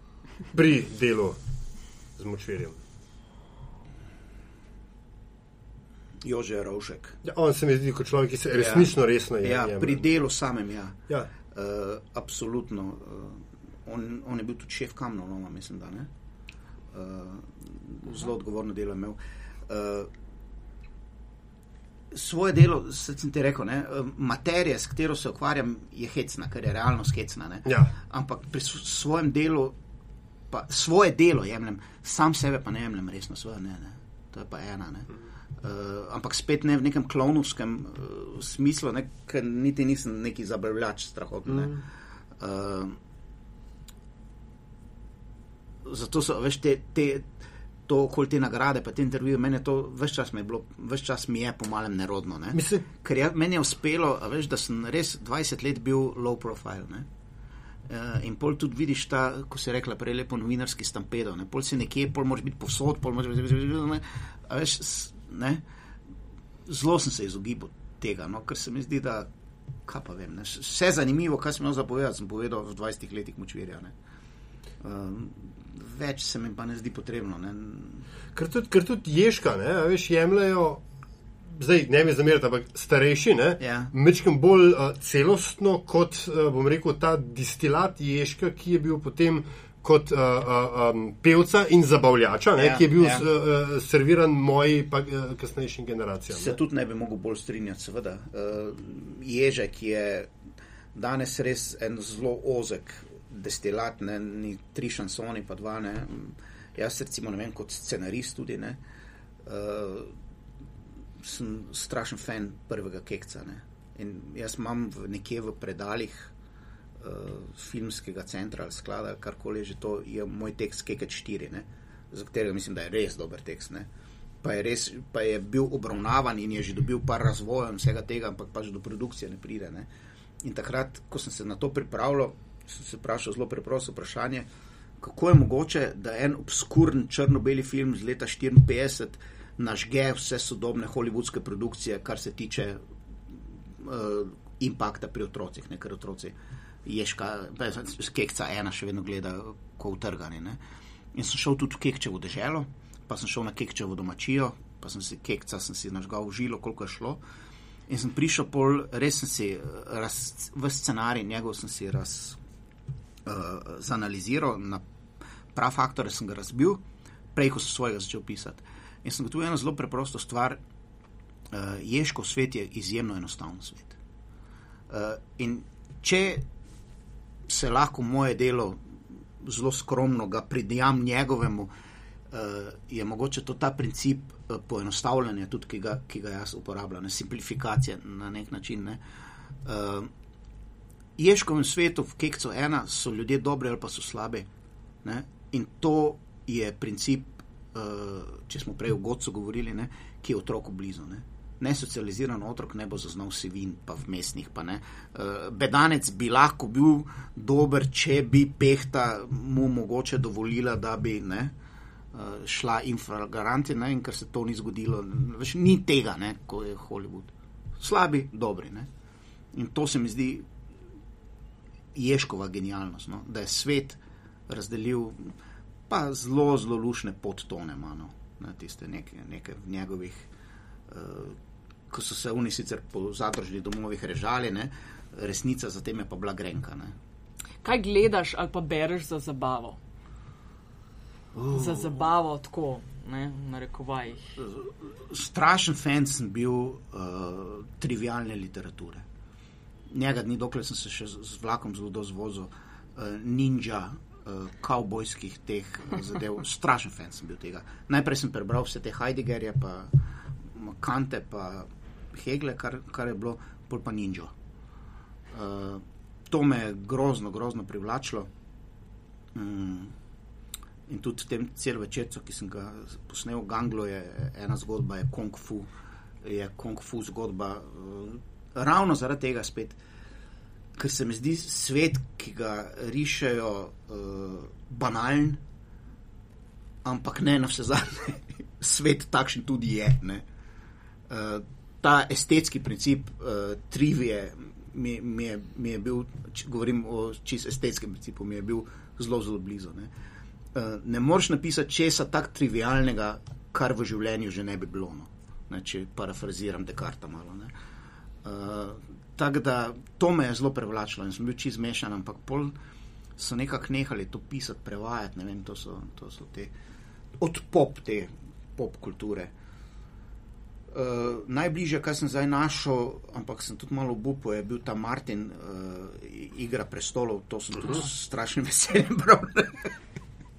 pri delu z močvirjem. Jože Rovšek. Ja, on se mi zdi kot človek, ki se resnično resno je. Ja, pri delu samem, ja. Ja. Uh, absolutno. Uh, on, on je bil tudi šef kamnoloma, mislim, da ne. Uh, zelo odgovorno delo je imel. Uh, svoje delo, sem ti rekel, ne, materija, s katero se ukvarjam, je hecna, ker je realnost hecna. Ne. Ja. Ampak pri svojem delu, pa svoje delo jemljem, sam sebe pa ne jemljem resno, svoje ne. ne. To je pa ena. Ne. Uh, ampak spet ne v nekem klovnovskem uh, smislu, ne, ker niti nisem neki zabavljač strahotni. Mm. Uh, zato so, veš, te, te, to okoli te nagrade, pa te intervjuje, meni to, veš čas mi je bilo, čas mi je po malem nerodno. Ne. Mislim, Ker je, meni je uspelo, veš, da sem res 20 let bil low profile. Ne? Uh, in pol tudi vidiš ta, ko je rekla prej, lepo novinarski stampedo. Ne? Pol si nekje, pol moraš biti povsod, pol moraš biti. Ne? A veš, ne? Zelo sem se izogibal tega, no? ker se mi zdi, da kaj pa vem. Ne? Vse zanimivo, kaj sem imel zapovedati, sem povedal v 20 letih močvirja. Ne? Um, več se mi pa ne zdi potrebno. Ne? ker tudi, ker tudi ježka, ne, veš, jemljajo. Zdaj ne mi zamerite, ampak starejši, ne, Ja. mečem bolj uh, celostno kot, uh, bom rekel, ta distilat ježka, ki je bil potem kot uh, uh, um, pevca in zabavljača, ne, Ja, ki je bil ja. ja. uh, serviran moji pa uh, kasnejšim generacijam. Se ne. tudi ne bi mogel bolj strinjati, seveda. Uh, ježek je danes res en zelo ozek destilat, ne, ni tri šansoni, pa dva. Ne. Jaz, recimo, ne vem, kot scenarist tudi ne. Uh, sem strašen fan prvega kekca. Ne. In jaz imam v, nekje v predaljih uh, filmskega centra ali sklada, karkoli že to je moj tekst Kekec 4, ne, za katerega mislim, da je res dober tekst. Ne. Pa je, res, pa je bil obravnavan in je že dobil par razvoja in vsega tega, ampak pač do produkcije ne pride. Ne. In takrat, ko sem se na to pripravljal, sem se vprašal zelo preprosto vprašanje, kako je mogoče, da en obskuren črno-beli film z leta 54 nažge vse sodobne holivudske produkcije, kar se tiče uh, impakta pri otrocih, ne ker otroci ješka, kekca ena še vedno gleda, ko utrgani. Ne. In sem šel tudi v kekčevo deželo, pa sem šel na kekčevo domačijo, pa sem si kekca sem si nažgal v žilo, koliko je šlo. In sem prišel pol, res sem si raz, v scenarij njegov sem si raz, uh, zanaliziral, na prav faktore sem ga razbil, prej ko sem svojega začel pisati. In sem gotovil eno zelo preprosto stvar. Uh, Ježkov svet je izjemno enostaven svet. Uh, in če se lahko moje delo zelo skromno ga pridjam njegovemu, uh, je mogoče to ta princip uh, poenostavljanja, tudi ki ga, ki ga jaz uporabljam, ne, simplifikacije na nek način. Ne. Uh, Ježkovem svetu, v Kekcu ena, so ljudje dobri ali pa so slabi. Ne? In to je princip če smo prej o Godcu govorili, ne, ki je otroku blizu. Ne. Nesocializiran otrok ne bo zaznal sivin, pa v mestnih. Pa uh, bedanec bi lahko bil dober, če bi pehta mu mogoče dovolila, da bi ne, uh, šla infragaranti, ne, in ker se to ni zgodilo. Veš, ni tega, ne, ko je Hollywood. Slabi, dobri. Ne. In to se mi zdi ješkova genialnost, no, da je svet razdelil pa zelo, zelo lušne podtone, no, na tiste neke, neke v njegovih. Uh, ko so se oni sicer po zadržnih domovih režali, ne, resnica za tem je pa bila grenka. Ne. Kaj gledaš ali pa bereš za zabavo? Uh. Za zabavo tako, ne, na rekovajih. Strašen fan sem bil uh, trivialne literature. Njega dni, dokler sem se še z vlakom zelo dozvozil, uh, ninja. Kavbojskih teh zadev, strašen fan sem bil tega. Najprej sem prebral vse te Heideggerje, pa Kante, pa Hegle, kar, kar je bilo, pol pa ninja. Uh, to me je grozno, grozno privlačilo. Um, in tudi tem cel večercu, ki sem ga posnel v Ganglu, je ena zgodba, je Kung Fu, je Kung Fu zgodba. Uh, ravno zaradi tega spet, ker se mi zdi svet, ki ga rišejo, uh, banalen, ampak ne na vse zadnje. Svet takšen tudi je. Uh, ta estetski princip uh, trivije mi, mi, je, mi je bil, če govorim o čist estetskem principu, mi je bil zelo, zelo blizu. Ne, uh, ne moreš napisati česa tako trivialnega, kar v življenju že ne bi bilo. No. Ne, če parafraziram Dekarta malo. Ne. Uh, tako da to me je zelo privlačilo in sem bil čist zmešan, ampak pol so nekako nehali to pisati, prevajati. Ne vem, to so, to so te od pop, te pop kulture. Uh, najbližje, kar sem zdaj našel, ampak sem tudi malo obupo, je bil ta Martin, uh, igra prestolov, to sem tudi s strašnim veseljem bral.